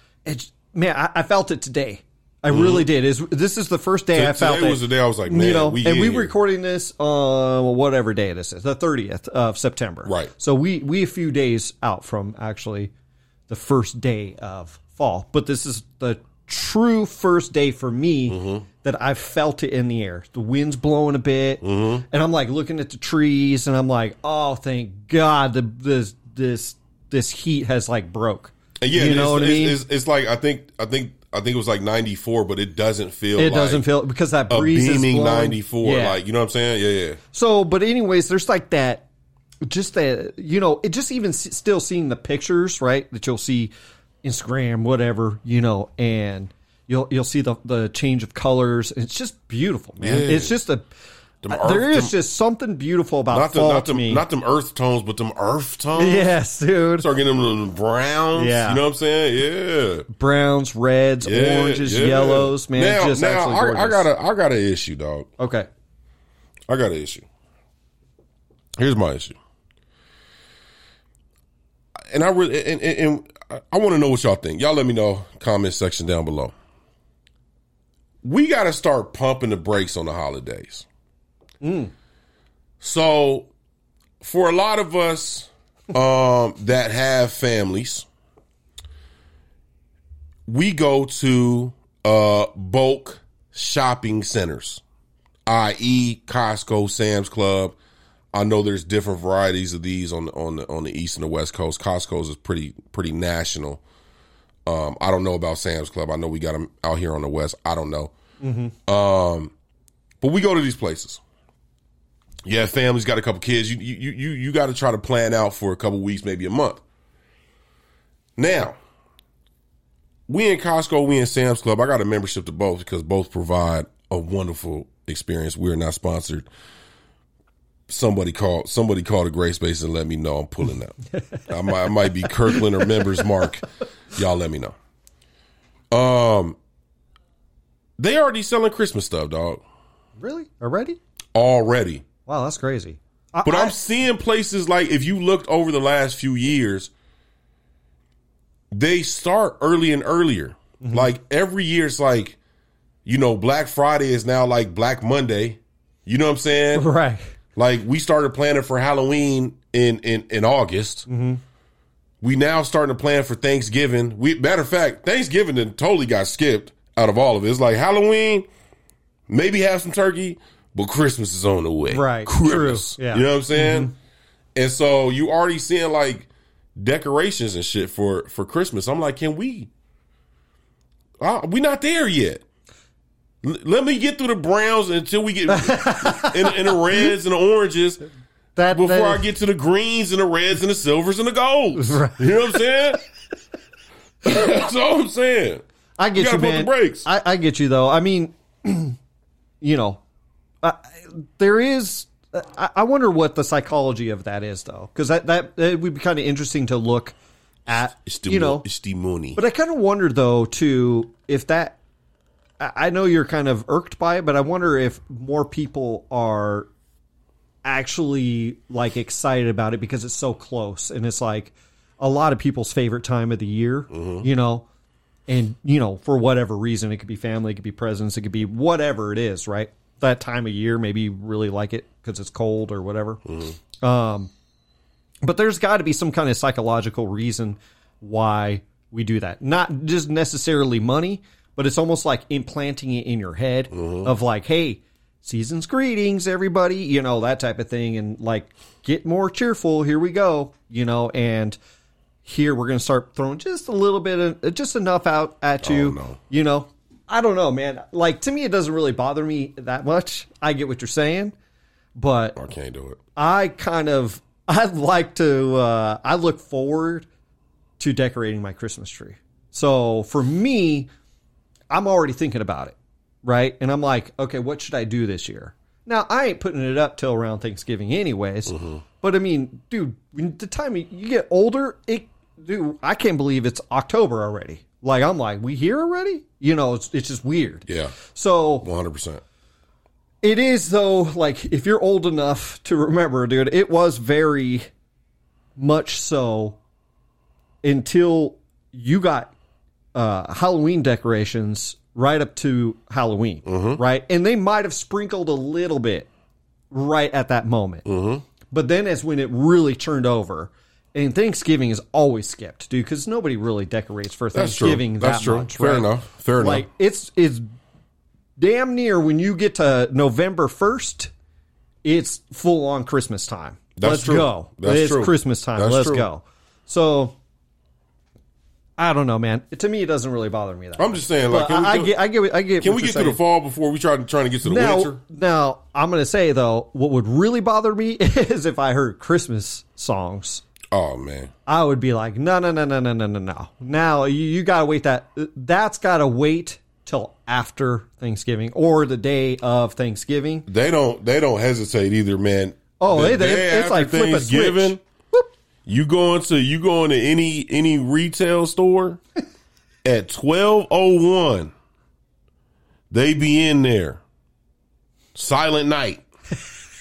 It's, man, I, I felt it today. I really did. Is this is the first day I felt Mm-hmm. today it was the day I was like, man, you know, we and we in here. recording this on whatever day this is, the thirtieth of September. Right. So we we a few days out from actually the first day of fall, but this is the true first day for me Mm-hmm. that I felt it in the air. The wind's blowing a bit, Mm-hmm. and I'm like looking at the trees, and I'm like, oh, thank God, the this this this heat has like broke. And yeah, you it's, know what I it's, mean. It's, it's like I think I think I think it was like ninety four, but it doesn't feel it like doesn't feel because that a breeze is beaming blowing. ninety four. Yeah. Like you know what I'm saying? Yeah, yeah. So, but anyways, there's like that, just that, you know, it just even s- still seeing the pictures, right? That you'll see Instagram, whatever, you know, and you'll you'll see the the change of colors. It's just beautiful, man. Yeah. It's just a uh, earth- there is them- just something beautiful about Not them, fall not to them, me. not them earth tones, but them earth tones. yes, dude. Start getting them little browns. Yeah. You know what I'm saying? Yeah. Browns, reds, Yeah, oranges, yeah. yellows, man. Now, just now absolutely gorgeous. I, I got a I got an issue, dog. okay. I got an issue. Here's my issue, and I really and, and, and I- I want to know what y'all think. Y'all let me know comment section down below. We got to start pumping the brakes on the holidays. So, for a lot of us, um, that have families. We go to uh, bulk shopping centers, i.e., E, Costco, Sam's Club. I know there's different varieties of these on on the, on the east and the west coast. Costco's is pretty pretty national. Um, I don't know about Sam's Club. I know we got them out here on the west. I don't know. Um, but we go to these places. Yeah, family's got a couple kids. You you you you got to try to plan out for a couple weeks, maybe a month. Now, we in Costco, we in Sam's Club. I got a membership to both because both provide a wonderful experience. We're not sponsored. Somebody called somebody called a gray space and let me know I'm pulling out. I might, I might be Kirkland or Members Mark. Y'all let me know. Um, they already selling Christmas stuff, dog. Really? Already? Already. Wow, that's crazy. I, But I- I'm seeing places like if you looked over the last few years, they start early and earlier. Mm-hmm. Like every year, it's like, you know, Black Friday is now like Black Monday. You know what I'm saying? right. Like we started planning for Halloween in in in August. Mm-hmm. We now starting to plan for Thanksgiving. We matter of fact, Thanksgiving then totally got skipped out of all of it. It's like Halloween, maybe have some turkey, but Christmas is on the way. Right. Christmas. True. Yeah. Mm-hmm. You know what I'm saying? And so you already seeing like decorations and shit for for Christmas. I'm like, can we? Uh, we not there yet. L- let me get through the browns until we get and, and the reds and the oranges That before that- I get to the greens and the reds and the silvers and the golds. You know what I'm saying? That's all I'm saying. I get you, gotta pump man. the brakes. I, I get you though. I mean, you know, I, there is. I, I wonder what the psychology of that is though, because that that it would be kind of interesting to look at. the you mo- know, it's the money. but I kind of wonder though too if that. I I know you're kind of irked by it, but I wonder if more people are actually like excited about it because it's so close and it's like a lot of people's favorite time of the year, you know. And you know, for whatever reason, it could be family, it could be presents, it could be whatever it is, right? That time of year, maybe you really like it because it's cold or whatever. Um, but there's got to be some kind of psychological reason why we do that. Not just necessarily money, but it's almost like implanting it in your head of like, hey, season's greetings, everybody, you know, that type of thing. And like, get more cheerful. Here we go, you know, and here we're going to start throwing just a little bit of uh, just enough out at you, no. you know. I don't know, man. Like to me, it doesn't really bother me that much. I get what you're saying, but I can't do it. I kind of I like to uh, I look forward to decorating my Christmas tree. So for me, I'm already thinking about it, right? And I'm like, okay, what should I do this year? Now I ain't putting it up till around Thanksgiving, anyways. But I mean, dude, when the time you get older, it, dude, I can't believe it's October already. Like I'm like, we here already? You know, it's it's just weird. Yeah, So 100. percent it is though, like if you're old enough to remember, dude, it was very much so until you got uh, Halloween decorations right up to Halloween, Mm-hmm. right? And they might have sprinkled a little bit right at that moment. Mm-hmm. But then that's when it really turned over. And Thanksgiving is always skipped, dude, because nobody really decorates for That's true. Thanksgiving That's that true. much. Fair right? enough. Fair like enough. it's it's damn near when you get to November first, it's full on Christmas time. That's Let's true. go. That's it's true. Christmas time. That's Let's true. go. So I don't know, man. To me, it doesn't really bother me that. I'm just saying. much. Like, can we, I, I can, get, I get, what- I get. can what we you're get through the saying. fall before we try trying to get to the winter? now? Now I'm gonna say though, what would really bother me is if I heard Christmas songs. Oh man, I would be like, no, no, no, no, no, no, no, no. Now you, you gotta wait that that's gotta wait till after Thanksgiving or the day of Thanksgiving. they don't they don't hesitate either, man. Oh, The they- they- day it's after like flip a switch. Thanksgiving, You going to you going to any any retail store at twelve oh one. They be in there. Silent night.